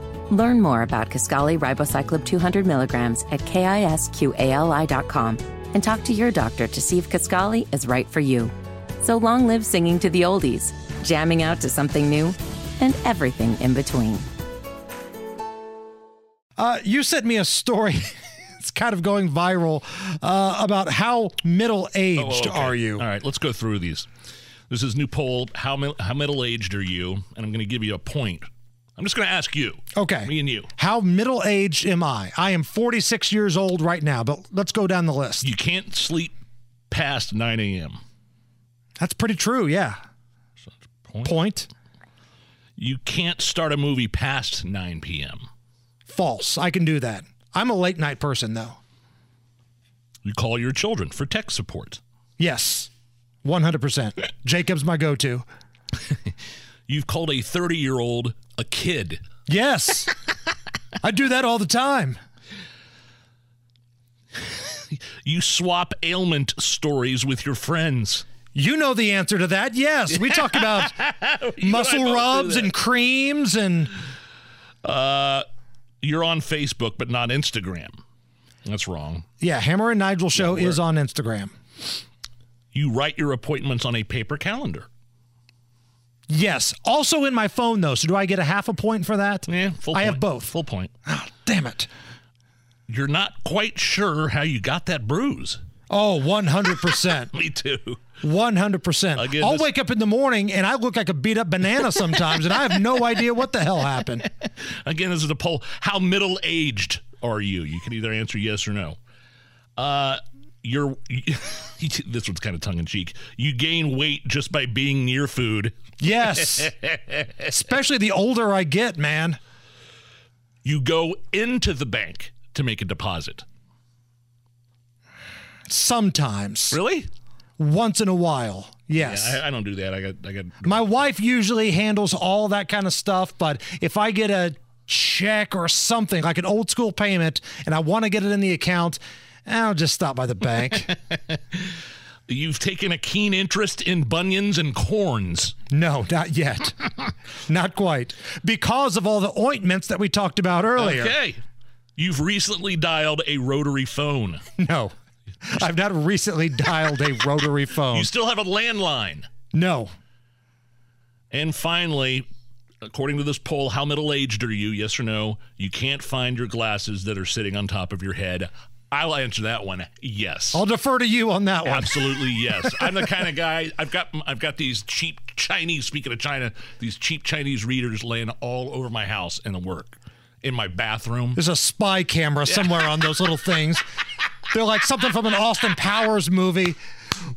Learn more about Kaskali Ribocyclob 200 milligrams at kisqali.com and talk to your doctor to see if Kaskali is right for you. So long live singing to the oldies, jamming out to something new, and everything in between. Uh, you sent me a story. it's kind of going viral uh, about how middle aged Oh, okay. are you? All right, let's go through these. This is new poll. How mi- how middle aged are you? And I'm going to give you a point. I'm just going to ask you. Okay. Me and you. How middle aged am I? I am 46 years old right now, but let's go down the list. You can't sleep past 9 a.m. That's pretty true, yeah. Point. Point. You can't start a movie past 9 p.m. False. I can do that. I'm a late night person, though. You call your children for tech support. Yes, 100%. Jacob's my go to. You've called a 30 year old a kid. Yes, I do that all the time. You swap ailment stories with your friends. You know the answer to that. Yes, we talk about muscle rubs and creams and You're on Facebook, but not Instagram. That's wrong. yeah, Hammer and Nigel show is on Instagram. You write your appointments on a paper calendar. Yes, also in my phone though. So do I get a half a point for that? Yeah, full I point. have both. Full point. Damn it. You're not quite sure how you got that bruise. Oh, 100%. Me too. 100%. Again, I'll this- wake up in the morning and I look like a beat up banana sometimes and I have no idea what the hell happened. Again, this is a poll. How middle aged are you? You can either answer yes or no. Uh, you're. this one's kind of tongue in cheek. You gain weight just by being near food. Yes. Especially the older I get, man. You go into the bank to make a deposit. Sometimes. Really? Once in a while. Yes. I, I don't do that. I got. I got. My wife usually handles all that kind of stuff, but if I get a check or something, like an old school payment, and I want to get it in the account, I'll just stop by the bank. You've taken a keen interest in bunions and corns. no, not yet. not quite. Because of all the ointments that we talked about earlier. Okay. You've recently dialed a rotary phone. No. I've not recently dialed a rotary phone. You still have a landline. No. And finally, according to this poll, how middle aged are you? Yes or no? You can't find your glasses that are sitting on top of your head. I'll answer that one. Yes. I'll defer to you on that one. Absolutely yes. I'm the kind of guy I've got I've got these cheap Chinese speaking of China, these cheap Chinese readers laying all over my house and work. In my bathroom. There's a spy camera somewhere on those little things. They're like something from an Austin Powers movie.